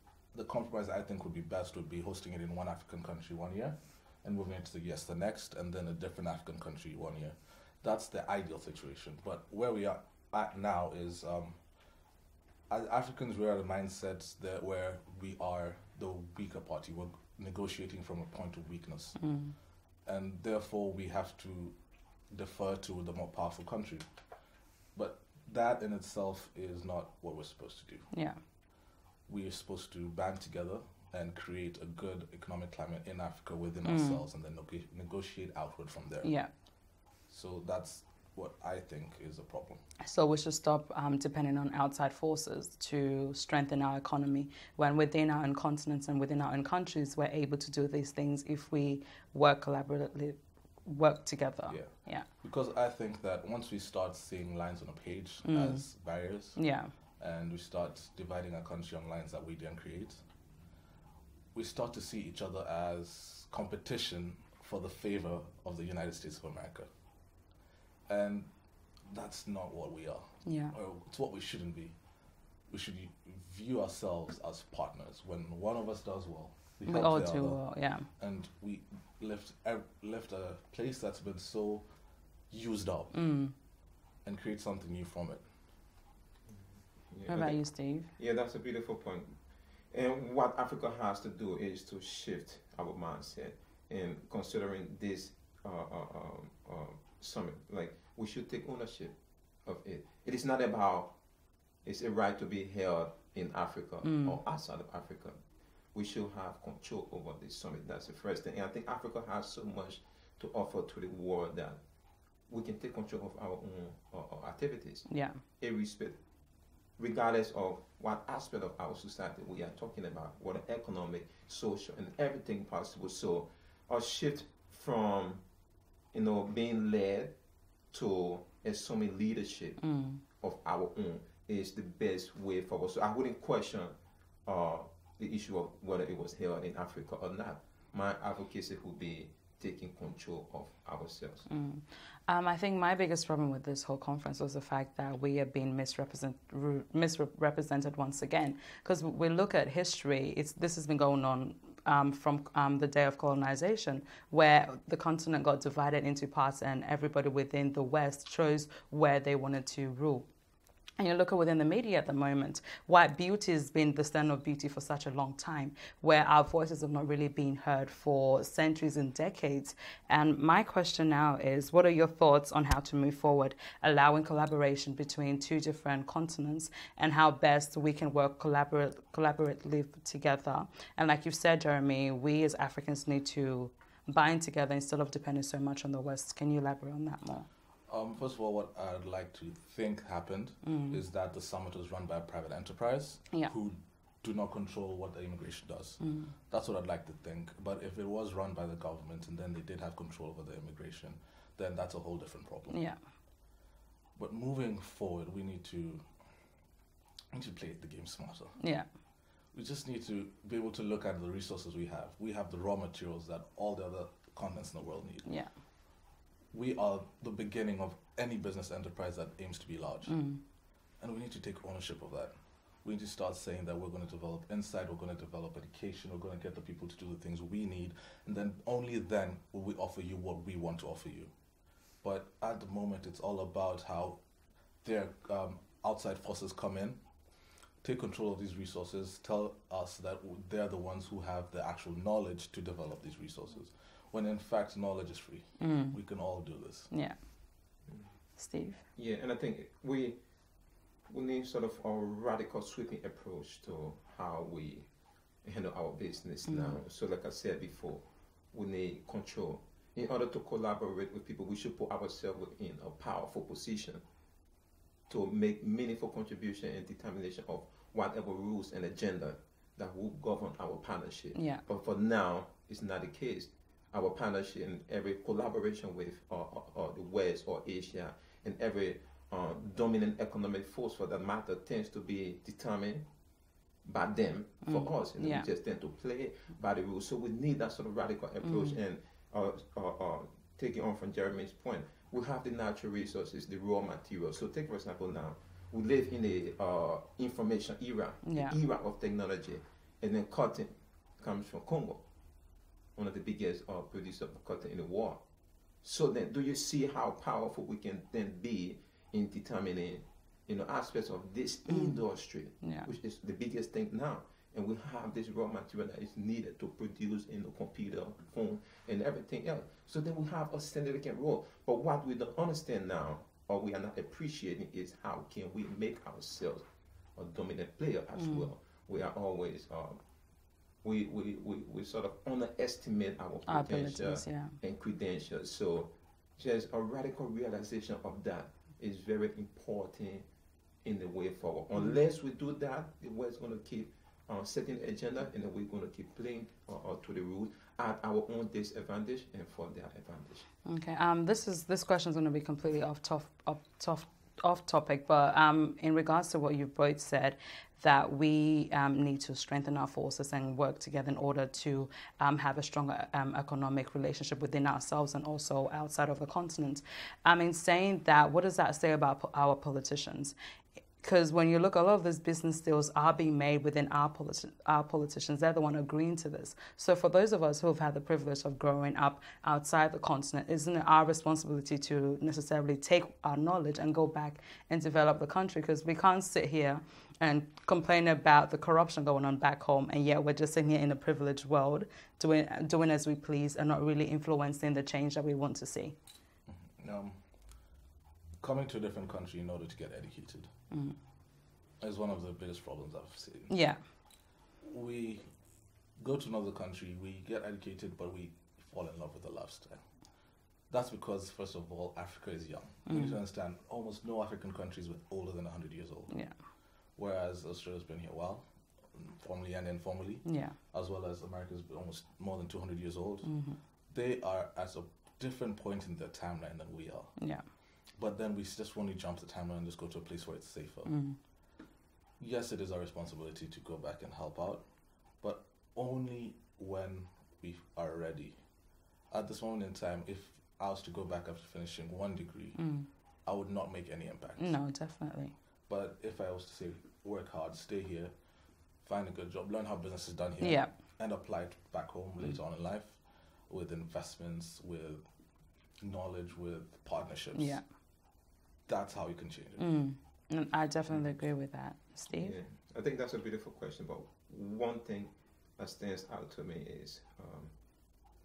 the compromise I think would be best would be hosting it in one African country one year and moving it to the yes the next and then a different African country one year. That's the ideal situation. But where we are at now is um, as Africans, we are the mindset that where we are the weaker party. We're negotiating from a point of weakness, mm. and therefore we have to defer to the more powerful country. But that in itself is not what we're supposed to do. Yeah, we are supposed to band together and create a good economic climate in Africa within mm. ourselves, and then negotiate outward from there. Yeah. So that's what I think is a problem. So we should stop um, depending on outside forces to strengthen our economy. When within our own continents and within our own countries, we're able to do these things if we work collaboratively, work together. Yeah. Yeah. Because I think that once we start seeing lines on a page Mm. as barriers, Yeah. and we start dividing our country on lines that we didn't create, we start to see each other as competition for the favor of the United States of America. And that's not what we are. Yeah. Or it's what we shouldn't be. We should view ourselves as partners. When one of us does well, we, We all do other, well. Yeah. and we left ev- lift a place that's been so used up Mm. and create something new from it. Yeah, What about think- you, Steve? Yeah, that's a beautiful point. And what Africa has to do is to shift our mindset and considering this uh, uh, um, uh, summit, like we should take ownership of it. It is not about it's a right to be held in Africa Mm. or outside of Africa. We should have control over this summit. That's the first thing. And I think Africa has so much to offer to the world that we can take control of our own uh, uh, activities Yeah. irrespective, regardless of what aspect of our society we are talking about, whether economic, social, and everything possible. So, a shift from, you know, being led to assuming leadership Mm. of our own is the best way forward. So, I wouldn't question uh, the issue of whether it was held in Africa or not. My advocacy would be taking control of ourselves. Mm. Um, I think my biggest problem with this whole conference was the fact that we are being misrepresent, re- misrepresented once again. Because we look at history, it's, this has been going on um, from um, the day of colonization, where the continent got divided into parts and everybody within the West chose where they wanted to rule. And you look at within the media at the moment, white beauty has been the standard of beauty for such a long time, where our voices have not really been heard for centuries and decades. And my question now is what are your thoughts on how to move forward, allowing collaboration between two different continents and how best we can work collaborate, collaboratively together? And like you said, Jeremy, we as Africans need to bind together instead of depending so much on the West. Can you elaborate on that more? Um, first of all, what I'd like to think happened is that the summit was run by a private enterprise Yeah. who do not control what the immigration does. Mm. That's what I'd like to think. But if it was run by the government and then they did have control over the immigration, then that's a whole different problem. Yeah. But moving forward, we need to we need to play the game smarter. Yeah. We just need to be able to look at the resources we have. We have the raw materials that all the other continents in the world need. Yeah. We are the beginning of any business enterprise that aims to be large. Mm. And we need to take ownership of that. We need to start saying that we're going to develop insight, we're going to develop education, we're going to get the people to do the things we need, and then only then will we offer you what we want to offer you. But at the moment, it's all about how their um, outside forces come in, take control of these resources, tell us that they're the ones who have the actual knowledge to develop these resources. When in fact, knowledge is free. Mm. We can all do this. Yeah. Steve? Yeah, and I think we we need sort of a radical sweeping approach to how we handle our business Mm. now. So, like I said before, we need control. In order to collaborate with people, we should put ourselves in a powerful position to make meaningful contribution and determination of whatever rules and agenda that will govern our partnership. Yeah. But for now, it's not the case. Our partnership and every collaboration with uh, uh, uh, the West or Asia and every uh, dominant economic force for that matter tends to be determined by them for Mm, us. And yeah. we just tend to play by the rules. So we need that sort of radical approach. Mm. And uh, uh, uh, taking on from Jeremy's point, we have the natural resources, the raw materials. So take for example now, we live in the uh, information era, Yeah. the era of technology, and then coltan comes from Congo, one of the biggest uh, producers of cotton in the world. So then, do you see how powerful we can then be in determining, you know, aspects of this Mm. industry, Yeah. which is the biggest thing now? And we have this raw material that is needed to produce in the computer, phone, and everything else. So then we have a significant role. But what we don't understand now, or we are not appreciating, is how can we make ourselves a dominant player as Mm. well? We are always um, we, we, we, we sort of underestimate our Our potential yeah. and credentials. So just a radical realization of that is very important in the way forward. Mm. Unless we do that, the West going to keep uh, setting the agenda and then we're going to keep playing uh, uh, to the rules. at our own disadvantage and for their advantage. Okay. Um, this is this question is going to be completely off top, off, off, off topic, but um, in regards to what you've both said, that we um, need to strengthen our forces and work together in order to um, have a stronger um, economic relationship within ourselves and also outside of the continent. I mean, saying that, what does that say about our politicians? Because when you look, a lot of these business deals are being made within our, politi- our politicians. They're the one agreeing to this. So for those of us who have had the privilege of growing up outside the continent, isn't it our responsibility to necessarily take our knowledge and go back and develop the country? Because we can't sit here and complain about the corruption going on back home, and yet we're just sitting here in a privileged world, doing doing as we please, and not really influencing the change that we want to see. Um, coming to a different country in order to get educated Mm. is one of the biggest problems I've seen. Yeah, We go to another country, we get educated, but we fall in love with the lifestyle. That's because, first of all, Africa is young. You need to Mm. understand almost no African countries with older than 100 years old, yeah, whereas Australia's been here a while, formally and informally, yeah. as well as America's almost more than 200 years old. hmm They are at a different point in their timeline than we are. Yeah. But then we just want to jump the timeline and just go to a place where it's safer. Mm. Yes, it is our responsibility to go back and help out, but only when we are ready. At this moment in time, if I was to go back after finishing one degree, Mm. I would not make any impact. No, definitely. But if I was to say, work hard, stay here, find a good job, learn how business is done here, Yeah. and apply it back home Mm. later on in life with investments, with knowledge, with partnerships. Yeah. That's how you can change it. Mm. And I definitely agree with that, Steve. Yeah, I think that's a beautiful question. But one thing that stands out to me is um,